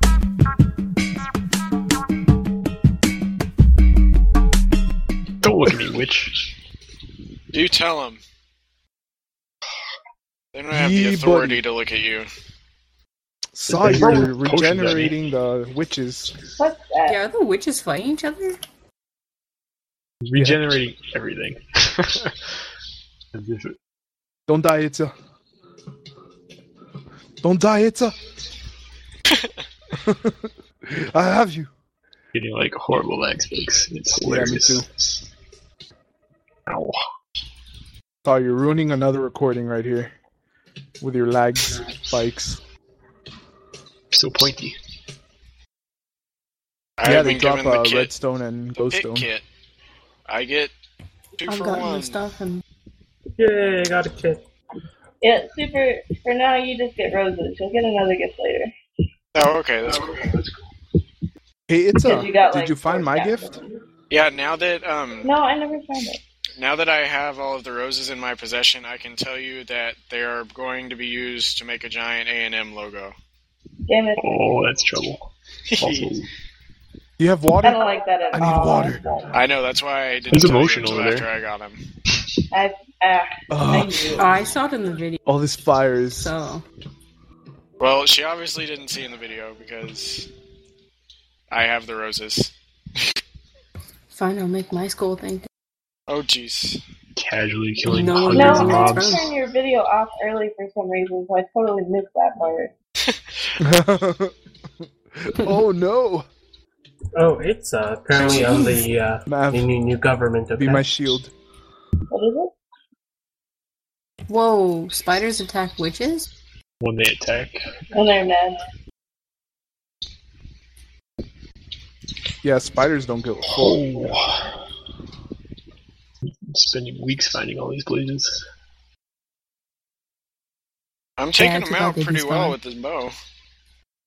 Don't look at me, witch. You tell them. They don't have the Yee, authority to look at you. Saw They you were potions, regenerating the witches. What's that? Yeah, are the witches fighting each other? Regenerating everything. As if it- Don't die, it's a. Don't die, it's a. I have you. getting like horrible lag spikes. It's Yeah, me hilarious. too. Ow. Saw you're ruining another recording right here with your lag spikes. So pointy. I yeah, have they been drop given the uh, kit, redstone and the pit glowstone. kit. I get 2 I've for got one. no stuff and Yay, I got a kid. Yeah, super. For now, you just get roses. You'll get another gift later. Oh, okay, that's cool. Hey, it's a. Because you got, Did like, you find four my stacks gift? of them. Yeah, now that um, No, I never found it. now that I have all of the roses in my possession, I can tell you that they are going to be used to make a giant A and M logo. Damn it. Oh, that's trouble. Also, You have I water? don't like that at I need all. water. But I know that's why I didn't. It's tell you emotional until over after there. I got them. I, ah, I Ugh, knew. Oh, I saw it in the video, all this fire is. so Well, she obviously didn't see in the video because I have the roses. fine, I'll make my school thing. Oh, jeez. casually killing No, hundreds No, of I mobs. turned your video off early for some reason, so I totally missed that part. oh no! Oh, it's uh, apparently on the uh, Mav, the new, new government. Okay? be my shield. What is it? Whoa, spiders attack witches? When they attack, Oh, never mind. Yeah, spiders don't get full. oh, spending weeks finding all these blazes. I'm taking I them out forgot that pretty he's well gone. with this bow.